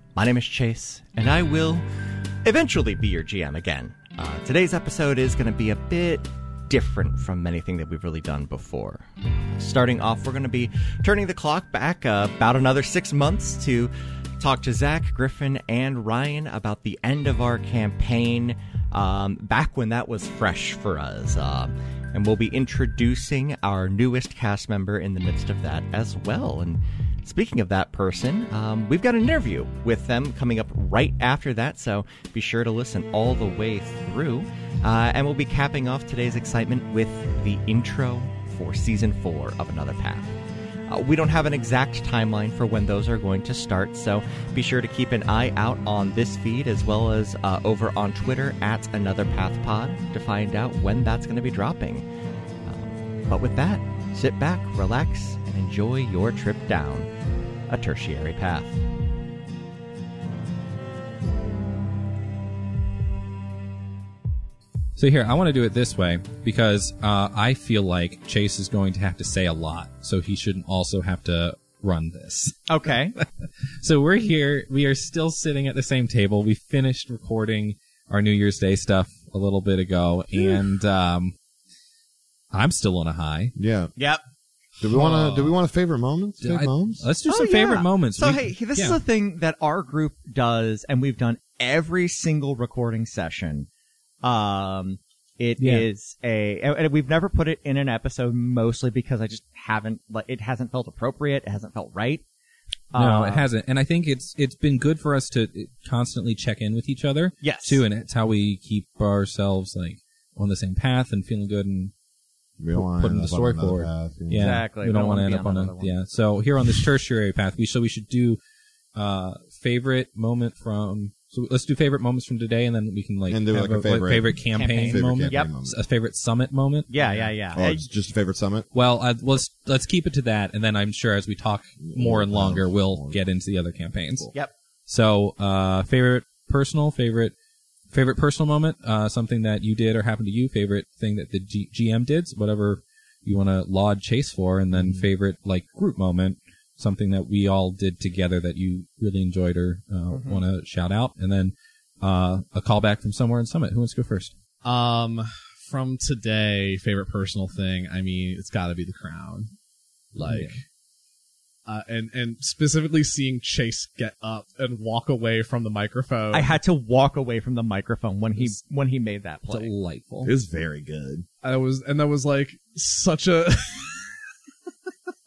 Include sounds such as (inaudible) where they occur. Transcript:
My name is Chase, and I will eventually be your GM again. Uh, today's episode is going to be a bit different from anything that we've really done before. Starting off, we're going to be turning the clock back uh, about another six months to talk to Zach, Griffin, and Ryan about the end of our campaign um, back when that was fresh for us. Uh, and we'll be introducing our newest cast member in the midst of that as well. And speaking of that person, um, we've got an interview with them coming up right after that, so be sure to listen all the way through. Uh, and we'll be capping off today's excitement with the intro for season four of Another Path. Uh, we don't have an exact timeline for when those are going to start, so be sure to keep an eye out on this feed as well as uh, over on Twitter at Another Path Pod to find out when that's going to be dropping. Um, but with that, sit back, relax, and enjoy your trip down a tertiary path. So here, I want to do it this way because uh, I feel like Chase is going to have to say a lot, so he shouldn't also have to run this. Okay. So we're here. We are still sitting at the same table. We finished recording our New Year's Day stuff a little bit ago, and um, I'm still on a high. Yeah. yep. Do we want to? Do we want to favorite moments? Favorite I- moments? Let's do some favorite moments. Oh, So We- hey, this is yeah. a thing that our group does, and we've done every single recording session. Um, it is Yeah. a, and and we've never put it in an episode mostly because I just haven't, like, it hasn't felt appropriate. It hasn't felt right. no, Uh, it hasn't, and I think it's it's been good for us to constantly check in with each other. Yes. too, and it's how we keep ourselves like on the same path and feeling good and We don't wanna put in end the up on story another forward. path, Yeah, Exactly. We don't, want to end be up on on a another one. yeah. So here on this tertiary path, we so we should do uh favorite moment from. So let's do favorite moments from today, and then we can like And do, have like, a, a favorite- favorite campaign, Campaign. Favorite moment, campaign Yep. moment. a favorite summit moment. Yeah, yeah, yeah. Or Uh, Oh, it's just favorite summit. Well, I, let's let's keep it to that, and then I'm sure as we talk more and longer, we'll More. get into the other campaigns. Yep. So uh favorite personal favorite. Favorite personal moment, uh, something that you did or happened to you. Favorite thing that the G- GM did, whatever you want to laud Chase for, and then favorite like group moment, something that we all did together that you really enjoyed or uh, Mhm. want to shout out, and then uh, a callback from somewhere in Summit. Who wants to go first? Um, from today, favorite personal thing. I mean, it's got to be the crown. Like, uh, and and specifically seeing Chase get up and walk away from the microphone. I had to walk away from the microphone when he It's- when he made that play. Delightful. is very good. I was, and that was like such a. (laughs)